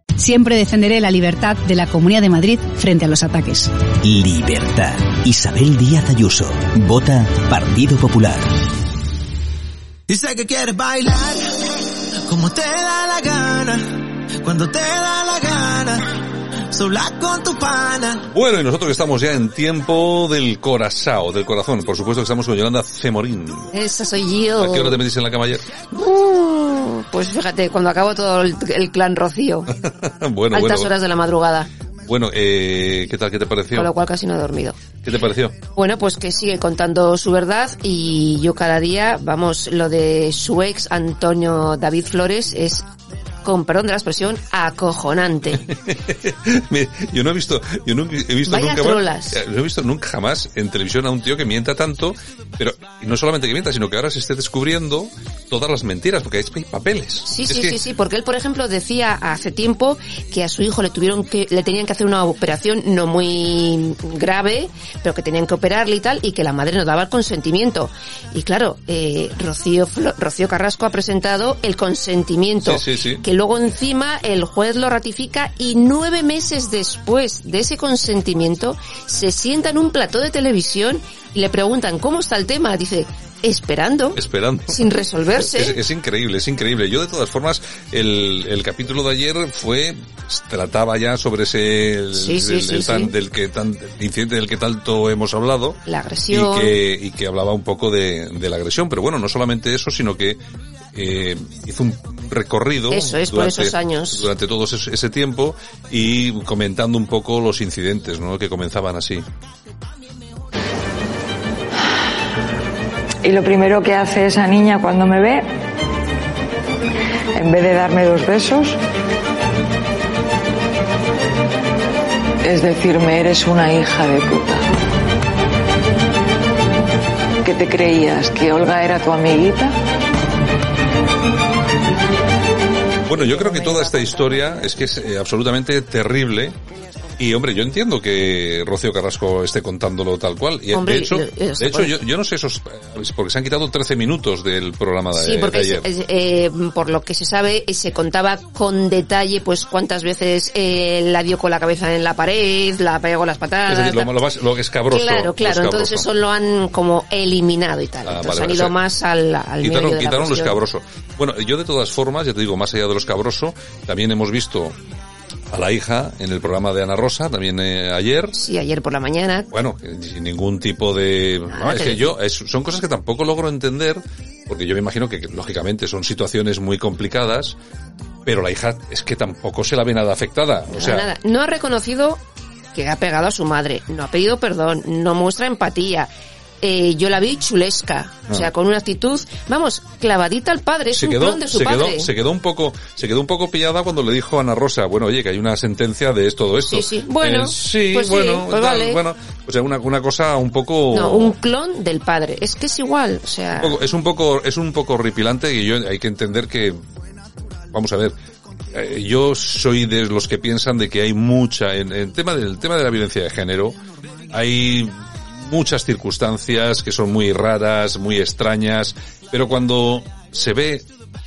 Siempre defenderé la libertad de la Comunidad de Madrid frente a los ataques. Libertad. Isabel Díaz Ayuso. Vota Partido Popular. Dice que quiere bailar como te da la gana, cuando te da la gana, sola con tu pana. Bueno, y nosotros que estamos ya en tiempo del corazao, del corazón. Por supuesto que estamos con Yolanda Cemorín. Esa soy yo. ¿A qué hora te metiste en la cama ayer? Uh, pues fíjate, cuando acabo todo el, el clan Rocío. bueno, Altas bueno. horas de la madrugada. Bueno, eh, ¿qué tal? ¿Qué te pareció? Con lo cual casi no he dormido. ¿Qué te pareció? Bueno, pues que sigue contando su verdad y yo cada día, vamos, lo de su ex Antonio David Flores es, con perdón de la expresión, acojonante. Me- yo no he visto, yo no he visto Vaya nunca trolas. más, eh, no he visto nunca jamás en televisión a un tío que mienta tanto, pero y no solamente que mienta, sino que ahora se esté descubriendo todas las mentiras, porque hay papeles. Sí, Es sí, que- sí, sí, porque él, por ejemplo, decía hace tiempo que a su hijo le tuvieron que, le tenían que hacer una operación no muy grave, pero que tenían que operarle y tal, y que la madre no daba el consentimiento. Y claro, eh, Rocío, Flo- Rocío Carrasco ha presentado el consentimiento, Sí, sí, sí. que luego encima el juez lo ratifica y nueve meses después de ese consentimiento se sienta en un plató de televisión y le preguntan cómo está el tema. Dice, esperando, Esperando. sin resolverse. Pues Es, es increíble, es increíble. Yo de todas formas, el, el capítulo de ayer fue, pues, trataba ya sobre ese, el- Sí, sí, el- sí, el tan- sí. del que tan, incidente del que tanto hemos hablado. La agresión. Y que, y que hablaba un poco de, de la agresión, pero bueno, no solamente eso, sino que eh, hizo un recorrido Eso es, por esos años. durante todo ese, ese tiempo y comentando un poco los incidentes ¿no? que comenzaban así. Y lo primero que hace esa niña cuando me ve, en vez de darme dos besos, es decirme, eres una hija de puta. ¿Qué te creías? ¿Que Olga era tu amiguita? Bueno, yo creo que toda esta historia es que es eh, absolutamente terrible. Y hombre, yo entiendo que Rocío Carrasco esté contándolo tal cual. Y eh, Hombre, de hecho, y- y- y- de hecho yo, yo no sé esos, eh, porque se han quitado 13 minutos del programa de, Sí, porque de ayer. es- es- eh, por lo que se sabe eh, se contaba con detalle pues cuántas veces eh, la dio con la cabeza en la pared, la pegó las patadas. Es decir, lo, tal. lo más, lo escabroso. claro, lo claro. escabroso. Entonces eso lo han como eliminado y tal. Ah, entonces vale, han vale, ido o sea, más al, al meollo quitaron, de la quitaron lo cuestión. escabroso. Bueno, yo de todas formas, ya te digo, más allá de lo escabroso, también hemos visto a la hija en el programa de Ana Rosa, también eh, ayer. Sí, ayer por la mañana. Bueno, eh, sin ningún tipo de... Nada es que que decir. yo, es- son cosas que tampoco logro entender, porque yo me imagino que, que, lógicamente son situaciones muy complicadas, pero la hija es que tampoco se la ve nada afectada. O sea, nada. No ha reconocido que ha pegado a su madre, no ha pedido perdón, no muestra empatía. Eh, yo la vi chulesca, o sea, con una actitud, vamos, clavadita al padre, es Ah. se un quedó, clon de su se quedó, padre. se quedó un poco, se quedó un poco pillada cuando le dijo a Ana Rosa, bueno, oye, que hay una sentencia de esto, todo esto. Eh, Sí, sí. Bueno, sí, pues sí, bueno, pues tal, vale. bueno, o sea, una, una cosa un poco, No, un clon del padre. Es que es igual, o sea, poco- es un poco, es un poco horripilante y yo hay que entender que, vamos a ver, eh, yo soy de los que piensan de que hay mucha, en el tema del tema de la violencia de género, hay muchas circunstancias que son muy raras, muy extrañas, pero cuando se ve